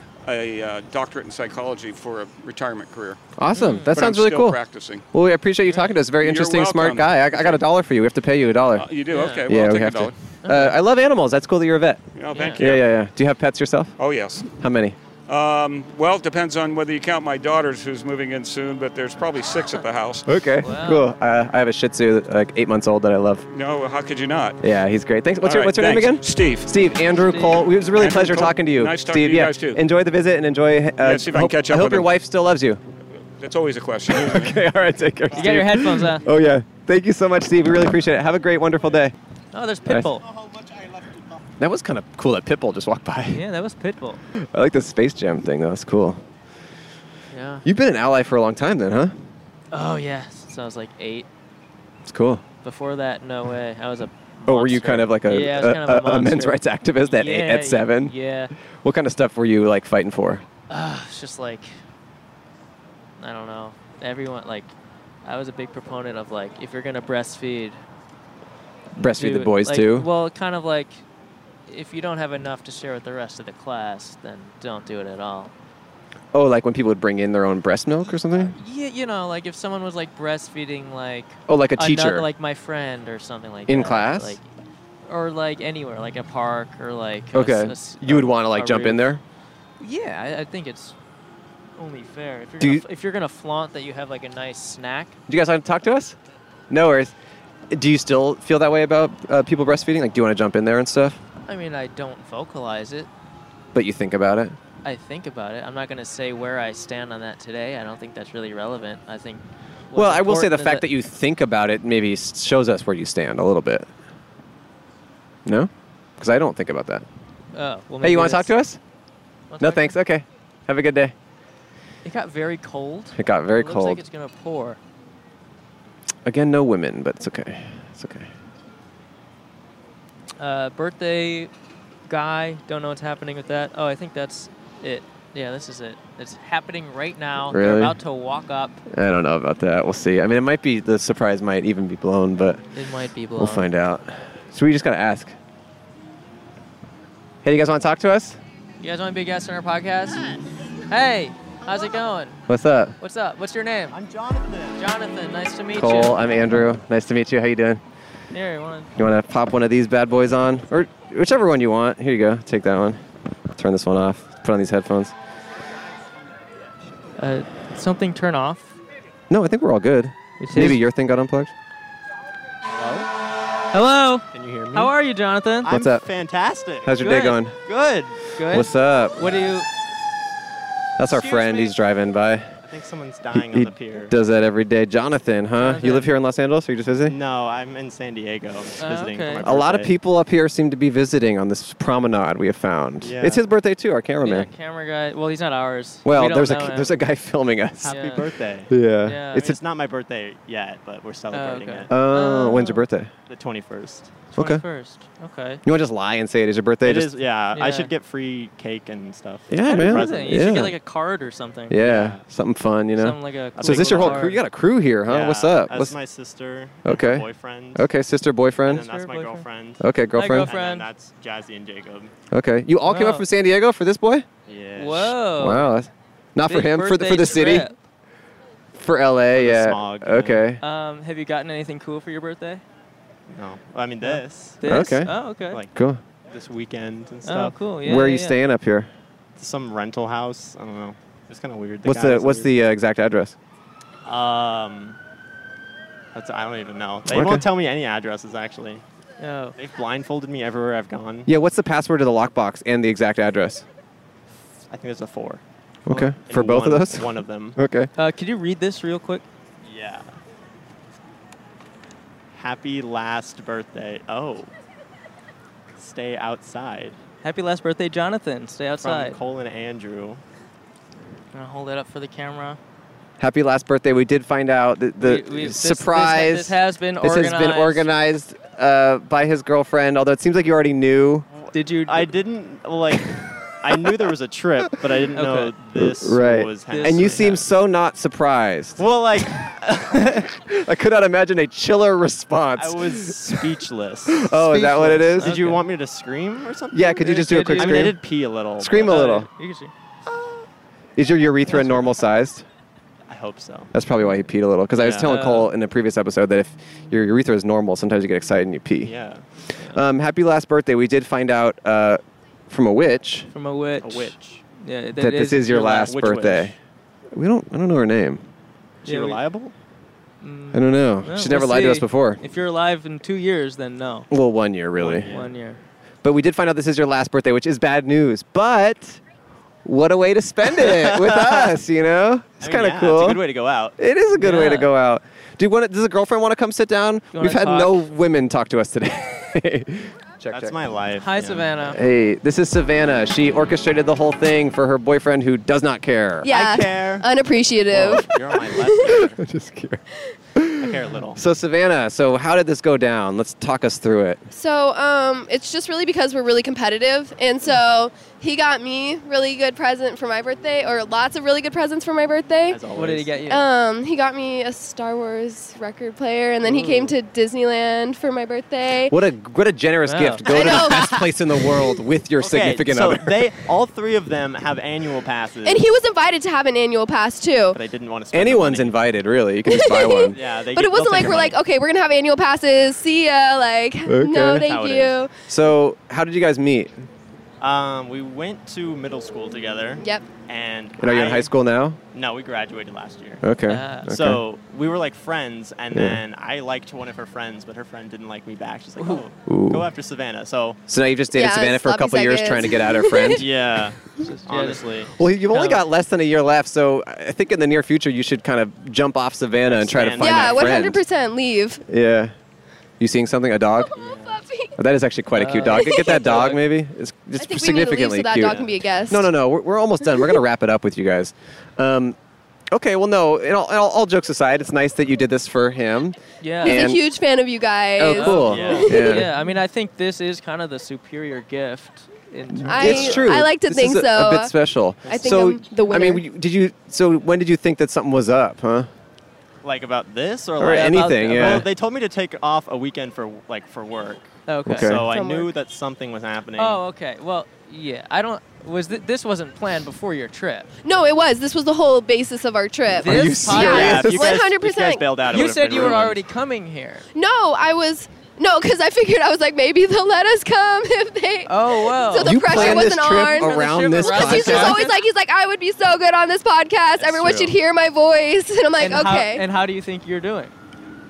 a uh, doctorate in psychology for a retirement career. Awesome. That Mm. But sounds I'm really still cool. Practicing. Well, we appreciate you talking to us. Very You're interesting, welcome. smart guy. I, I got a dollar for you. We have to pay you a dollar. Uh, you do? Yeah. Okay, well, yeah, I'll we take a have dollar. to. Uh, I love animals. That's cool that you're a vet. Oh, thank yeah. you. Yeah, yeah, yeah. Do you have pets yourself? Oh, yes. How many? Um, well, it depends on whether you count my daughters, who's moving in soon, but there's probably six at the house. Okay, cool. Uh, I have a Shih Tzu, that, like eight months old, that I love. No, how could you not? Yeah, he's great. Thanks. What's All your right, What's your thanks. name again? Steve. Steve. Andrew Cole. It was really a Andrew pleasure Cole. talking to you. Nice talking Steve, to you yeah. guys, too. Enjoy the visit and enjoy. Uh, Yeah, see if I can hope- catch up I hope with your him. wife still loves you. That's always a question. isn't it? okay, all right, take care. You got your headphones on. Oh yeah. Thank you so much, Steve. We really appreciate it. Have a great, wonderful day. Oh, there's Nice. Pitbull. That was kind of cool that Pitbull just walked by. Yeah, that was Pitbull. I like the Space Jam thing. though. That's cool. Yeah. You've been an ally for a long time, then, huh? Oh yeah, since I was like eight. It's cool. Before that, no way. I was a. Oh, were you kind of like a, Yeah, I was a, kind of a a- a men's monster. rights activist at eight, Yeah, at seven? yeah. What kind of stuff were you like fighting for? Uh, it's just like. I don't know. Everyone like, I was a big proponent of like, if you're gonna breastfeed. Breastfeed do the it- boys, like, too? Well, kind of like, if you don't have enough to share with the rest of the class, then don't do it at all. Oh, like when people would bring in their own breast milk or something? Yeah, you know, like if someone was like breastfeeding, like Oh, like a ano- teacher. like my friend or something like In that, class? like, or like anywhere, like a park or like a s- a Okay. s- You would want to a like jump in roof. there? Yeah, I, I think it's only fair if you're Do gonna, you- f- if you're gonna flaunt that you have like a nice snack. Do you guys want to talk to us? No worries. Do you still feel that way about uh, people breastfeeding? Like, do you want to jump in there and stuff? I mean, I don't vocalize it. But you think about it? I think about it. I'm not gonna say where I stand on that today. I don't think that's really relevant. I think. what's well, I will say the important is fact that you think about it maybe s- shows us where you stand a little bit. No? Because I don't think about that. Oh, well, hey, maybe you want to talk to that's- us? Wanna No, talk to thanks. Okay. Have a good day. It got very cold. It got very It looks cold. like it's gonna pour. Again, no women, but it's okay. It's okay. Uh, birthday guy. Don't know what's happening with that. Oh, I think that's it. Yeah, this is it. It's happening right now. They're Really? about to walk up. I don't know about that. We'll see. I mean, it might be the surprise might even be blown, but It might be We'll blown. find out. So we just gotta ask. Hey, you guys want to talk to us? You guys want to be guests on our podcast? Hey, how's it going? What's up? What's up? What's your name? I'm Jonathan. Jonathan, nice to meet you. Cole, I'm Andrew. Nice to meet you. How you doing? Here, you want You want to pop one of these bad boys on, or whichever one you want. Here you go. Take that one. Turn this one off. Put on these headphones. Uh, something turn off? No, I think we're all good. It Maybe is- your thing got unplugged. Hello. Can you hear me? How are you, Jonathan? What's up? Fantastic. How's your day Good. going? Good. Good. What's up? What do you? That's our friend. He's driving by. think someone's dying on the pier. does that every day. Jonathan, huh? You live here in Los Angeles or you just visiting? No, I'm in San Diego. I'm just Oh, visiting. for okay. my A lot of birthday. people up here seem to be visiting on this promenade we have found. Yeah. It's his birthday too, our cameraman. Yeah, camera guy. Well, he's not ours. Well, We don't there's a know him. there's a guy filming us. Happy birthday. Yeah. I mean, uh, It's It's, a- not my birthday yet, but we're celebrating okay. it. Oh, when's your birthday? The 21st. Okay. 21st. Okay. You want to just lie and say it is your birthday? It just, is- yeah, I Yeah. should get free cake and stuff. Yeah, And man. presents. You should Yeah. get like a card or something. Yeah, something fun, you know. Something like a so is this cool your whole car. crew? You got a crew here, huh? Yeah, What's up? that's What's my sister and her Okay. boyfriend. Okay, sister, boyfriend. And then that's my girlfriend. Okay, girlfriend. And then that's Jazzy and Jacob. Okay, you all came up Wow. from San Diego for this boy? Yeah. Whoa. Wow, that's- not for Big him, for the, for birthday the city, trip. for LA. yeah. smog, yeah. okay. Um, have you gotten anything cool for your birthday? No, I mean No. this. This? Okay. Oh, okay. Like Cool. This weekend and Oh, stuff. cool, Where are you staying up here? Some rental house. I don't know. It's kind of weird. what's guy the was What's weird. the uh, exact address? Um, that's I don't even know. They Okay. won't tell me any addresses actually. No. They've blindfolded me everywhere I've gone. Yeah, what's the password to the lockbox and the exact address? I think there's a four. Okay, And for both of one- those. One of them. okay. Uh, could you read this real quick? Yeah. Happy last birthday. Oh. Stay outside. Happy last birthday, Jonathan. Stay outside. From Cole and Andrew. I'm gonna hold that up for the camera. Happy last birthday. We did find out that the We- we- this- surprise. this ha- this has been This has been organized uh, by his girlfriend. Although it seems like you already knew. Did you? I didn't like. I knew there was a trip, but I didn't know this right. was happening. and you seem so not surprised. Well, like I could not imagine a chiller response. I was speechless. Oh, is that what it is? Did you want me to scream or something? Yeah, could you just do a quick I scream? mean, I did pee a little. Scream a but- little. You can see. Is your urethra normal sized? I hope so. That's probably why he peed a little. Because I was Yeah. Uh, telling Cole in a previous episode that if your urethra is normal, sometimes you get excited and you pee. Yeah. Um, happy last birthday. We did find out uh, from a witch From a witch. A witch. Yeah. that, this is your last Which witch? birthday. We don't. I don't know her name. Is she Yeah, we- reliable? I don't know. Well, She's never we'll lied to us see. before. If you're alive in two years, then no. Well, one year really. One year. But we did find out this is your last birthday, which is bad news. But what a way to spend it with us, you know? It's I mean, kind of yeah, cool. It's a good way to go out. It is a good way to Yeah. go out. Do you want does a girlfriend want to come sit down? You wanna We've had talk? no women talk to us today. check, That's my life. Hi, Savannah. hey, this is Savannah. She orchestrated the whole thing for her boyfriend who does not care. Yeah. Unappreciative. You're on my left. I'm just kidding. I care a little. So Savannah, so how did this go down? Let's talk us through it. So um, it's just really because we're really competitive, and so he got me really good present for my birthday, or lots of really good presents for my birthday. What did he get you? Um, he got me a Star Wars record player, and then he came to Disneyland for my birthday. What a what a generous gift. Go I to the know. best place in the world with your significant so other. they all three of them have annual passes. And he was invited to have an annual pass too. but they didn't want to spend Anyone's invited, really. You can just buy one. yeah, they But get- it wasn't they'll like take we're our like, okay, we're gonna have annual passes. See ya. Like, no, thank you. So, how did you guys meet? Um, we went to middle school together. Yep. And And are you in I- high school now? No, we graduated last year. Okay, Ah. Uh, okay. So we were like friends, and Yeah. then I liked one of her friends, but her friend didn't like me back. She's like, oh, Ooh. go after Savannah. So. So now you've just dated Yeah, Savannah for a sloppy couple years seconds. trying to get out her friend? yeah. uh, Honestly. Well, you've only got less than a year left, so I think in the near future you should kind of jump off Savannah and try to find Yeah, that one hundred friend. percent. Leave. Yeah. You seeing something? A dog? Oh, that is actually quite a cute Uh, dog. Get that dog, maybe. It's, it's I think we need to leave significantly so that cute. dog can be a guest. No, no, no. We're, we're almost done. We're gonna wrap it up with you guys. Um, okay. Well, no. And all, and all, all jokes aside, it's nice that you did this for him. Yeah. He's a And- huge fan of you guys. Oh, cool. yeah. I mean, I think this is kind of the superior gift. In I- it's true. I like to This think is a, so. A bit special. I think so, I'm the I winner. mean, you- did you? So when did you think that something was up? Huh? Like about this or, Or like anything, yeah. Well, they told me to take off a weekend for like for work. Okay. Okay. So I From knew work. that something was happening. Oh, okay. Well, yeah. I don't. Was th- this wasn't planned before your trip? No, it was. This was the whole basis of our trip. Are you This serious? podcast- if you guys- if you guys 100%. bailed out, it You would've said been you were ruined. already coming here. No, I was no, because I figured I was like maybe they'll let us come if they. Oh wow. So the You pressure planned this wasn't trip on. around this Because he's just podcast? always like he's like I would be so good on this podcast. Everyone true. should hear my voice, and I'm like and how, okay. and how do you think you're doing?